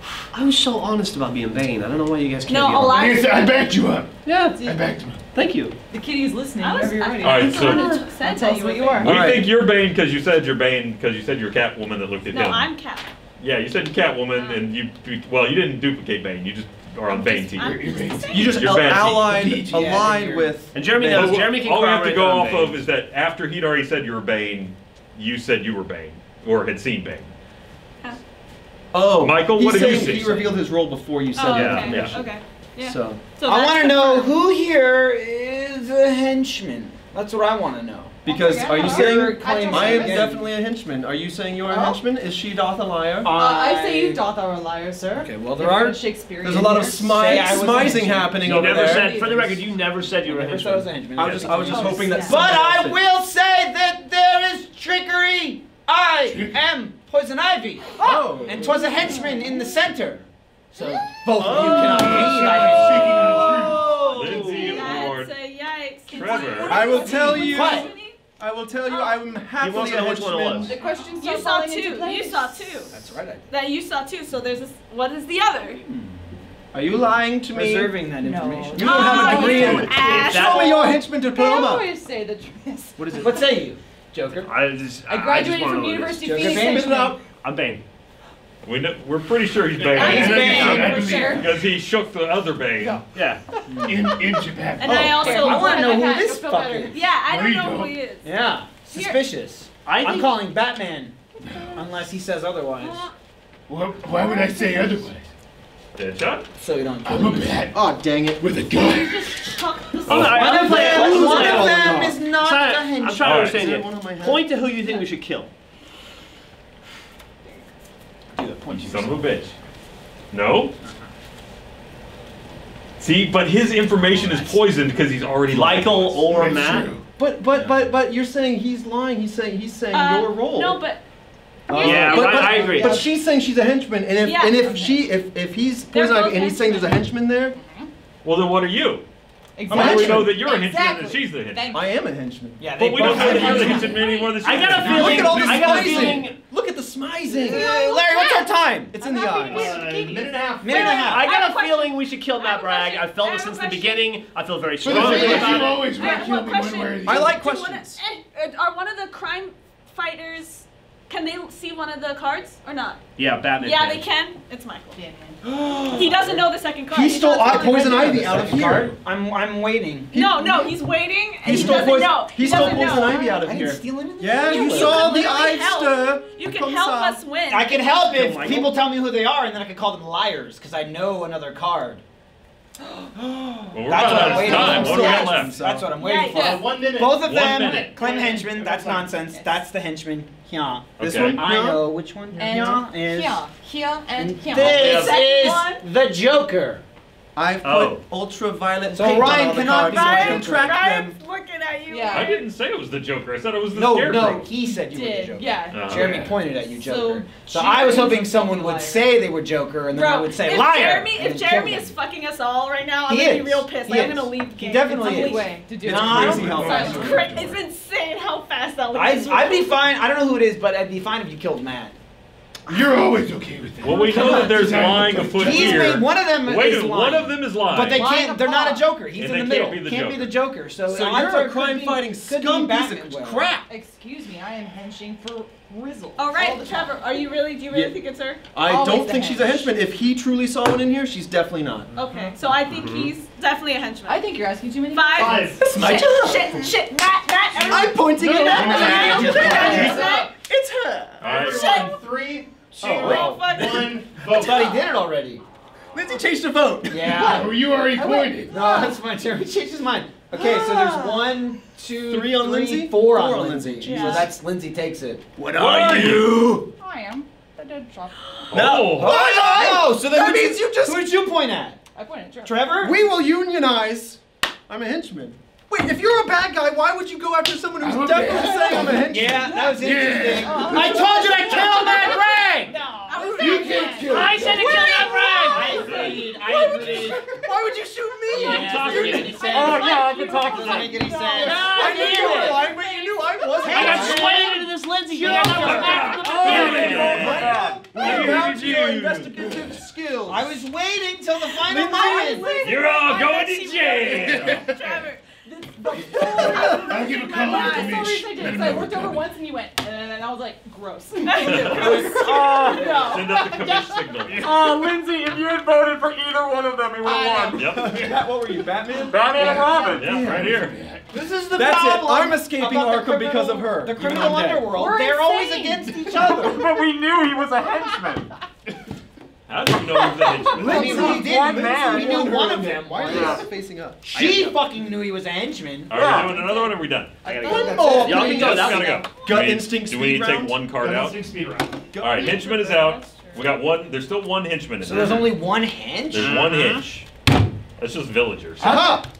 I was so honest about being vain. I don't know why you guys can't No, be a lot- I? Yes, I backed you up. Yeah, I backed him up. thank you. The kitty's listening I was. whenever you're I, ready. All right, so- thought it I'll tell you what you are. We All right. think you're Bane because you said you're Bane because you said you're Catwoman that looked at No, him. I'm Cat. Yeah, you said you're Catwoman and you, you well you didn't duplicate Bane. You just are on Bane team. I'm You're just You just You're al- Banshee. allied, Yeah, aligned you're- with. And Jeremy Bane. knows. Jeremy can all we have to corroborate go that I'm off Bane. of is that after he'd already said you were Bane, you said you were Bane or had seen Bane. Oh, Michael, he's what did you saying see? He revealed his role before you said Oh, it. Yeah, okay. yeah. Okay. Yeah. So So I that's want to know first- who here is a henchman. That's what I want to know. Because are you saying I am definitely a henchman? Are you saying you're a Oh. henchman? Is she doth a liar? Uh, I say you doth are a liar, sir. Okay, well, there You're are- Shakespearean. There's a lot of smi- I was a smizing happening You over never there. said, for the record, you never said you were a Never said I was a henchman. henchman. I was just, I was just Oh, hoping that. yeah. somebody But I else will say that there is trickery. I am Poison Ivy. Oh. And 'twas a henchman in the center. So both of you cannot be my Oh. Lindsay Lord. That's a yikes. Trevor. I will tell you. What? I will tell you. Oh. I'm He happily wants to know which one it was. The questions You saw falling into two. You saw two. That's right. I That you saw two. So there's this. What is the other? Hmm. Are you lying to me? preserving that No. information. You don't have a Oh, degree in you it. ass. Show me your henchman I diploma. always say the truth. What is it? What say you, Joker? I just. I graduated wanna from know what it is. University of Joker Phoenix. Bane? It out. I'm Bane. We know, we're pretty sure he's Bane. He's Bane. For sure. Because he shook the other Bane. Yeah. In, in Japan. And I oh, also. I want to know who this feel fuck better. is. Yeah, I don't know who he is. Yeah, suspicious. I I'm calling Batman, unless he says otherwise. Uh, why, why would I say otherwise? Deadshot? So you don't. I'm a bat Oh dang it. with a gun. Talk this Oh, I- One I'm of playing- them, I'm one playing- of them is not trying- a I'm trying to understand you. that one on my head? Point to who you think we should kill. Do it. Point Son of a bitch. No? See, but his information is poisoned because he's already lied. Michael or That's Matt. true. But but but but you're saying he's lying. He's saying he's saying Uh, your role. No, but Uh, Yeah, but, but, I agree. But she's saying she's a henchman, and if Yeah. and if she if if he's They're poison ivy and he's saying there's a henchman there, Well, then what are you? Exactly. How do we know that you're a henchman Exactly. and she's the henchman? I am a henchman. Yeah, But we don't know that have you're the henchman. henchman anymore than she's I got a henchman. feeling. Look at all this I got a smizing. feeling. Look at the smizing. Larry, what's our time? It's in the I'm not eyes. gonna minute and a half. Minute and a half. I I got a a feeling we should kill Matt Bragg. I've felt I it since the beginning. I feel very For strongly thing is, you about it. always I want have to kill one me one question. way or the I other. like Do you wanna- questions. eh, are one of the crime fighters? Can they see one of the cards or not? Yeah, Batman. Yeah, can. they can. It's Michael. Yeah, man. He doesn't know the second card. He stole I- poison ivy out of Second here. card. I'm I'm waiting. No, no, he's waiting and He he, stole doesn't poison. know. He stole poison know. ivy out of I here. didn't steal anything. Yeah, You- you, you saw the literally eye You can help us win. I can help if people tell me who they are, and then I can call them liars because I know another card. Well, we're That's what I'm of waiting time. for. What do we got left? That's what I'm waiting Yeah, for. One minute. Both of One them minute. claim henchman. That's nonsense. That's the henchman. Yeah. This Okay. one? I Yeah. know which one. And Yeah is. here, here, and here. This Second is one. the Joker. I've oh. put Oh. ultraviolet So paint Ryan on all the cannot cards be so I the can track them. Ryan's looking at you. Yeah. I didn't say it was the Joker. I said it was the No, Scarecrow. no, he said you were the Joker. yeah. Oh. Jeremy pointed at you, Joker. So, she I was hoping someone would say they were Joker, and then I would say if liar. Jeremy, if Jeremy is fucking us all right now, I'm He gonna be real pissed. Like, I'm gonna leave the He game. definitely it's is. way to do No, it. I don't crazy think how fast It's, it's insane how fast that I'd, leaves. I'd be fine. I don't know who it is, but I'd be fine if you killed Matt. You're always okay with that. Well, we know that there's lying afoot Joker. He's here. made one of them Wait, is a minute, lying. one of them is lying. But they Lying can't. They're not a. Joker. He's And in the middle. can't be the Can't be Joker. the Joker. So, So you're a it could be- crime-fighting could be scum piece of will. crap. Excuse me, I am henching for Rizzle. All all right, the Trevor, time. are you really? Do you really Yeah. think it's her? I Always don't the think she's a henchman. If he truly saw one in here, she's definitely not. Okay, so I think Mm-hmm. he's definitely a henchman. I think you're asking too many. Five. Five. That's my shit, job. shit, shit, Matt, Matt, I'm pointing it no. It's her. All right. Everyone, three, two, Oh, fuck. one, I thought he did it already. Lindsay changed the vote. Yeah. Oh, you already pointed. No, that's my turn. He changed his mind. Okay, so there's ah. one, two, Three on three, Lindsay? four Four on on Lindsay. Lindsay. So that's Lindsay takes it. What are you? I am. I did drop. No. Oh, so then That who'd means you just- Who did you point at? I pointed at Trevor. Trevor? We will unionize. I'm a henchman. Wait, if you're a bad guy, why would you go after someone who's definitely saying I'm a henchman? Yeah, that was Yeah. interesting. Oh. I told you to kill that Greg! No. I was You there. can't kill I it. said to kill that Greg! I agreed. I agreed. Why would you shoot me? Yeah, talking doesn't to make any sense. Oh, yeah, I can talk to Doesn't make any sense. I knew you were lying, but you knew I wasn't. I got swayed into this Lindsay thing. I thought back from the Oh, beginning. yeah. What Look about your you. investigative skills? I was waiting till the final Lindsay. moment. You're all going to jail. Trevor, I'll give a call to That's the Mish. reason I did. Let So I know looked over once and you went, uh, and I was like, gross. Oh, no. Send up the commish signal. oh, Lindsay, if you had voted for either one of them, we would have won. Yep. Pat, what were you, Batman? Batman and Robin. Yeah, right here. This is the That's it. I'm escaping about the Arkham because of her. The criminal underworld. We're They're always against each other. But we knew he was a henchman. How do you know he was a henchman? I mean, we One did. man. We knew one of them. Why are Yeah. they facing up? She fucking knew he was a henchman. Are we doing another one or are we done? I gotta One go. more, Y'all can go. That Gotta go. Gut Do we- instinct Do we need to take one card out? Instinct speed round. All right, henchman is out. We got one. There's still one henchman in So there's only one hench? There's one uh-huh. hench. That's just villagers. Uh-huh. Aha!